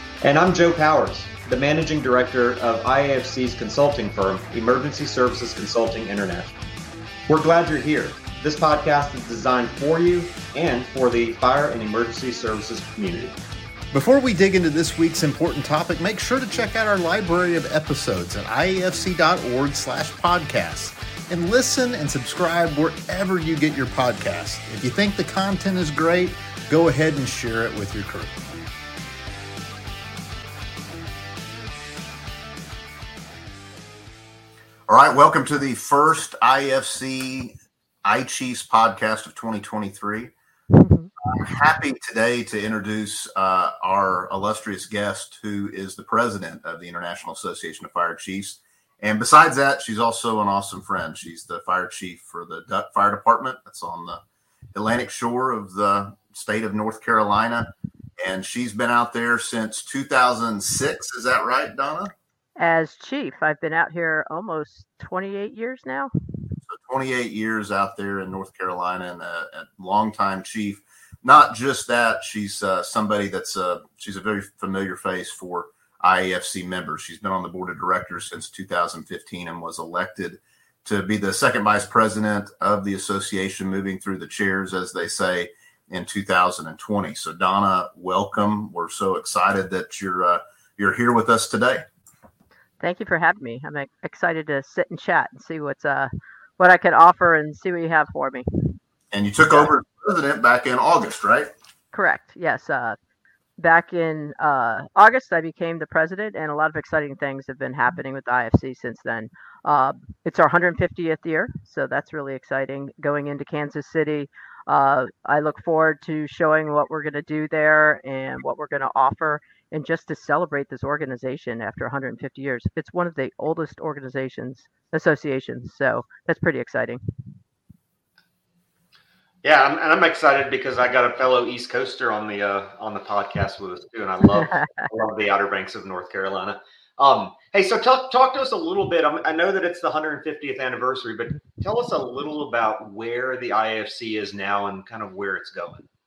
And I'm Joe Powers, the Managing Director of IAFC's consulting firm, Emergency Services Consulting International. We're glad you're here. This podcast is designed for you and for the fire and emergency services community. Before we dig into this week's important topic, make sure to check out our library of episodes at iafc.org slash podcasts and listen and subscribe wherever you get your podcasts. If you think the content is great, go ahead and share it with your crew. All right, welcome to the first IFC iChiefs podcast of 2023. I'm happy today to introduce uh, our illustrious guest, who is the president of the International Association of Fire Chiefs. And besides that, she's also an awesome friend. She's the fire chief for the Duck Fire Department that's on the Atlantic shore of the state of North Carolina. And she's been out there since 2006. Is that right, Donna? As chief, I've been out here almost 28 years now. So 28 years out there in North Carolina and a, a longtime chief. Not just that, she's uh, somebody that's a, she's a very familiar face for IAFC members. She's been on the board of directors since 2015 and was elected to be the second vice president of the association, moving through the chairs, as they say, in 2020. So, Donna, welcome. We're so excited that you're uh, you're here with us today. Thank you for having me. I'm excited to sit and chat and see what's uh what I can offer and see what you have for me. And you took over as president back in August, right? Correct. Yes. Uh, back in uh, August, I became the president, and a lot of exciting things have been happening with IFC since then. Uh, it's our 150th year, so that's really exciting. Going into Kansas City, uh, I look forward to showing what we're going to do there and what we're going to offer, and just to celebrate this organization after 150 years. It's one of the oldest organizations associations, so that's pretty exciting. Yeah, I'm, and I'm excited because I got a fellow East Coaster on the uh, on the podcast with us too, and I love I love the Outer Banks of North Carolina. Um, hey, so talk talk to us a little bit. I know that it's the 150th anniversary, but tell us a little about where the IFC is now and kind of where it's going.